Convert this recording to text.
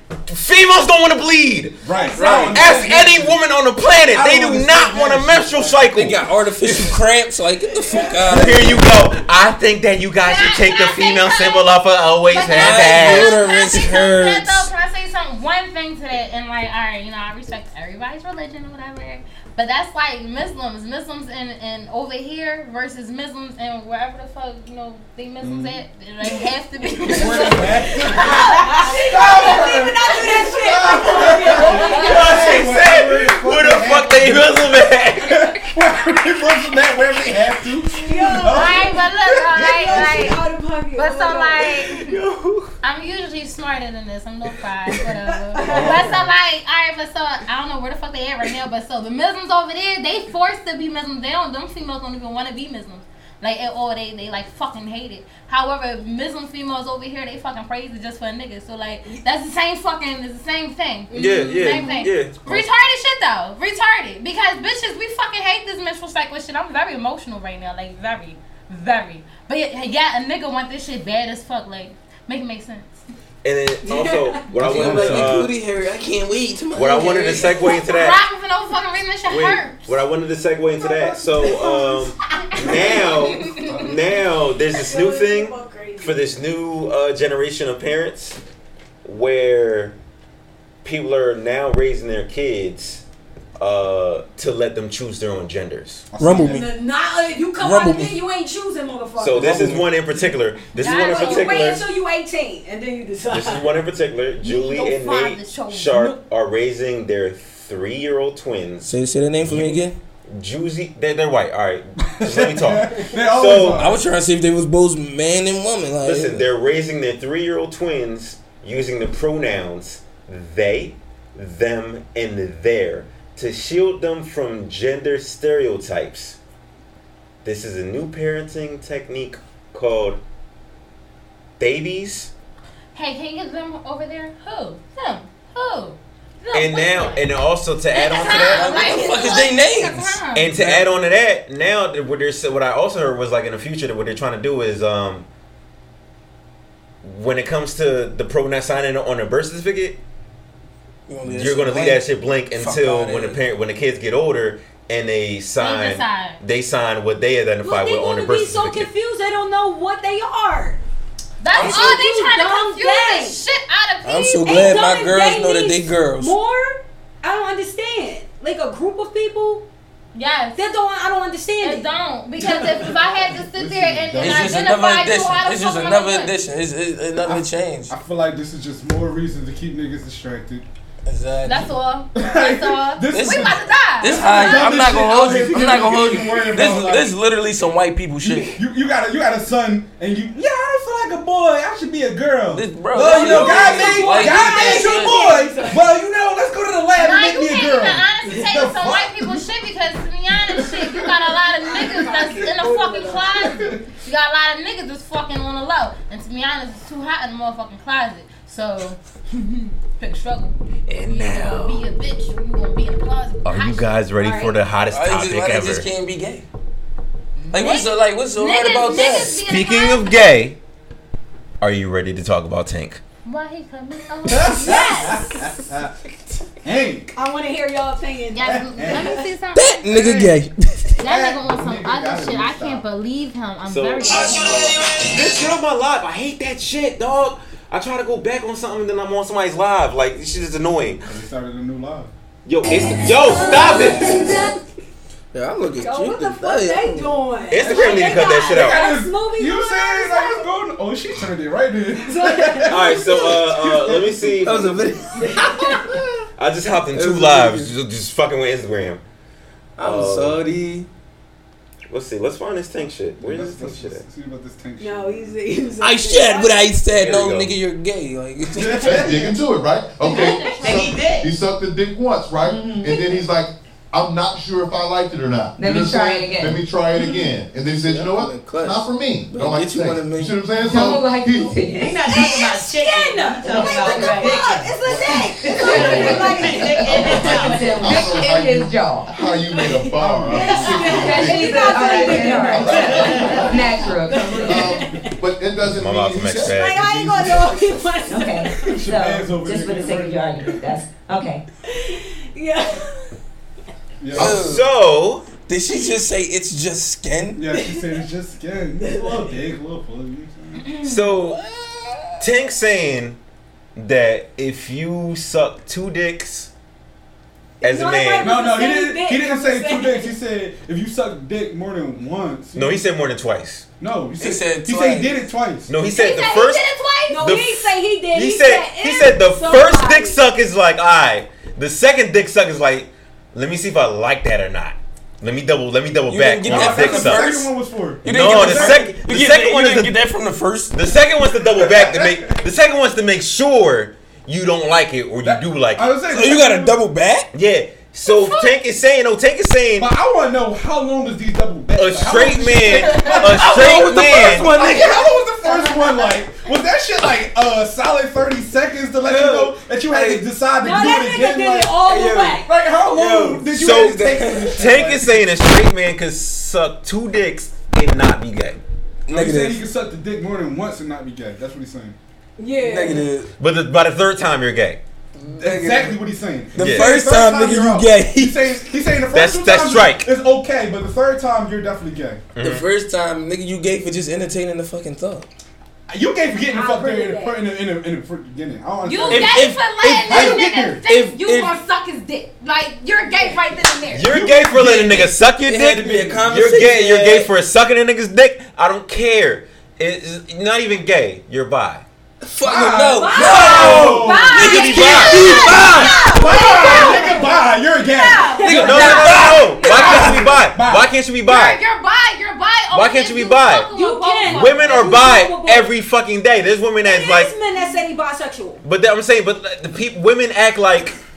Females don't want to bleed. Right. Ask any woman on the planet. I They don't do understand not want a that menstrual cycle. They got artificial cramps. Like get the fuck out of Here here. you go. I think that you guys should take the female symbol off of always But have I that. say- that. I Uterus say something to that, hurts. Can I say something? One thing to that, and like, all right, you know, I respect everybody's religion or whatever, But that's like Muslims, Muslims in, in over here versus Muslims and wherever the fuck you know they Muslims Mm-hmm. at. They have to be. Where the fuck they Muslim at? Muslim at wherever they have to. Alright, but look, alright, Yo, like, out of pocket. but Oh so my like, I'm usually smarter than this. I'm no five, whatever. Oh. but so like, alright, but so I don't know where the fuck they at right now. But so the Muslims over there, they forced to be Muslims. They don't. Them females don't even want to be Muslims. Like at all, they they like fucking hate it. However, Muslim females over here, they fucking praise it just for a nigga. So like, that's the same fucking. It's the same thing. Yeah, yeah, Same thing. yeah. Retarded shit though. Retarded. Because bitches, we fucking hate this menstrual cycle shit. I'm very emotional right now. Like very, very. But yeah, yeah, a nigga want this shit bad as fuck. Like, make it make sense. And then also, what I I wanted to, uh, booty hairy. I can't wait to what I wanted to segue into that. For no fucking reason. That shit Wait, hurt. what I wanted to segue into that. So um, now, now there's this new thing for this new uh, generation of parents where people are now raising their kids uh, to let them choose their own genders. Rumble me. Nah, uh, you come Rumble out me. there, you ain't choosing, motherfucker. So this is one in particular. This is one in Well, you wait particular. until you 18 and then you decide. This is one in particular. Julie and father Nate Sharp are raising their three-year-old twins. Say say the name for me again. Juicy, they're, they're white. All right, just let me talk. so so I was trying to see if they was both man and woman. Like, Listen, they're raising their three-year-old twins using the pronouns they, them, and their to shield them from gender stereotypes. This is a new parenting technique called theybies. Hey, can you get them over there? Who? Them. Who? Them. And now, and also to add on to that, What the fuck is they names? And to add on to that, now what they're what I also heard was like in the future that what they're trying to do is um when it comes to the pronoun signing on a birth certificate, gonna leave you're going to leave blank? that shit blank until when the parent when the kids get older and they sign decide. they sign what they identify Well, they with on the gonna birth be so certificate. confused they don't know what they are. That's They all should they trying to dumb confuse the shit out of people. I'm so glad my girls know that they means girls. More? I don't understand. Like a group of people? Yes. That don't I don't understand It it. don't because if, if I had to sit there and, and It's just another identify you how the It's just fuck am I another gonna- edition. It's, it's, it's nothing to change. I feel like this is just more reason to keep niggas distracted. Exactly. That's all. That's all. This we is- about to die. This high. I'm not gonna hold you. I'm not gonna hold you. Worried This about, like- this literally some white people shit. You, you got a you got a son and you yeah I don't feel like a boy I should be a girl. This, bro, well you know God made God made you a boy. Well you know let's go to the lab Nah, and make you me a can't girl. even honestly take The some white people shit because to be honest, shit, you got a lot of niggas that's in the fucking closet. You got a lot of niggas that's fucking on the low. And to be honest, it's too hot in the motherfucking closet. So pick struggle. And You gonna be a bitch or you gonna be in the closet. Are you guys ready for the hottest Why they just, topic why they ever? just can't be gay? Like what's so like what's so hard about that? niggas be in the Speaking of gay, are you ready to talk about Tank? Why he coming over? Oh, yes. Hank. I want to hear your opinion. Yeah, let me see something. That nigga gay. That nigga on some other shit. I can't believe him. I'm So- very. Bitch, get off my live. I hate that shit, dog. I try to go back on something, and then I'm on somebody's live. Like this shit is annoying. They started a new live. Yo, it's yo, stop it. Yeah, I'm looking Yo, cute what the fuck today. they doing? Instagram need to cut that shit out. got That's this- movie You live. saying I was going? Oh, she turned it right in. All right, so uh, uh, let me see. That was a video. I just hopped in two lives, just, just fucking with Instagram. I'm Uh, sorry. Let's see. Let's find this tank shit. Where's this tank shit at? See about this tank shit. No, he's he's. I said what I said. There No, go. nigga, you're gay. Like Let's dig into it, right? Okay. And he did. He sucked the dick once, right? Mm-hmm. And then he's like, I'm not sure if I liked it or not. Let You know me try saying? it again. Let me try it again. And then he said, you know what? It's not for me. I don't like Get you sex. one of me. You see what I'm saying? Don't So like he, He's not talking about chicken. He's talking about It's a dick. It's a like dick in his jaw. how you made a bar. That out she's of a- all right, dick. all right. Natural. Um, but it doesn't My mean mouth he from said- X-Bag. Like I ain't gonna know if he wants. Okay, Shabazz so over just for there the sake of your argument, that's okay. Yeah. Yeah. Oh. So Did she just say it's just skin? Yeah, she said it's just skin. It's a little big, a little full. You know what I'm saying? So, Tank saying that if you suck two dicks as a man. No, no, he didn't. dick. He didn't say two dicks. He said if you suck dick more than once. No, he said more than twice. No, he said, said he said he did it twice. No, he said the said first. he did it twice? No, the he didn't say he did. He, He said said he said the first somebody- dick suck is like, alright. The second dick suck is like, let me see if I like that or not. Let me double. Let me double You back didn't get the that dick from the suck. first? Second one was for. You didn't No, get the the second. The you second didn't- one didn't the get that from the first. The second one's to double back to make. The second one's to make sure you don't like it or you do like it. I was saying, So you got to double back? Yeah. So Tank is saying, no, Tank is saying But I want to know how long was these double backs? a Like, how straight man, a How long straight was the man. first one? Like, how long was the first one? Like, was that shit like a solid thirty seconds to let you know that you had to decide to No, do that it nigga again? did like, it all the Hey, yo, way. Like, how long did you So have to take for? Tank is saying a straight man could suck two dicks and not be gay. He said he Negative. could suck the dick more than once and not be gay. That's what he's saying. Yeah. Negative. But the, by the third time you're gay. Exactly what he's saying. The Yeah. first Third time, nigga, you're you out. gay. He's saying, he's saying the first That's- two that's times strike. It's okay, but the third time you're definitely gay. The mm-hmm. first time, nigga, you gay for just entertaining the fucking thought. You gay for getting the I fuck there in the, in the, in the, in the beginning. I don't You understand. gay if- for letting how you this get nigga think If- you if- gonna suck his dick. Like you're gay right then and there. You're gay for letting a nigga suck your It dick. had to be a conversation. You're conversation. gay. You're gay for sucking a nigga's dick. I don't care. It's not even gay. You're bi. Fuck no. Bye. No. Bye. Nigga Be can't bi. be bi. Bye, nigga, bye. You're a gay. No, no, no, no. Why can't you be bi? Why can't you be You're, bi? you're bi. You're bi. Why can't you be bi? You can. Women are You bi every fucking day. There's women that's There's like, men that say they bisexual. but I'm saying, but the people, women act like,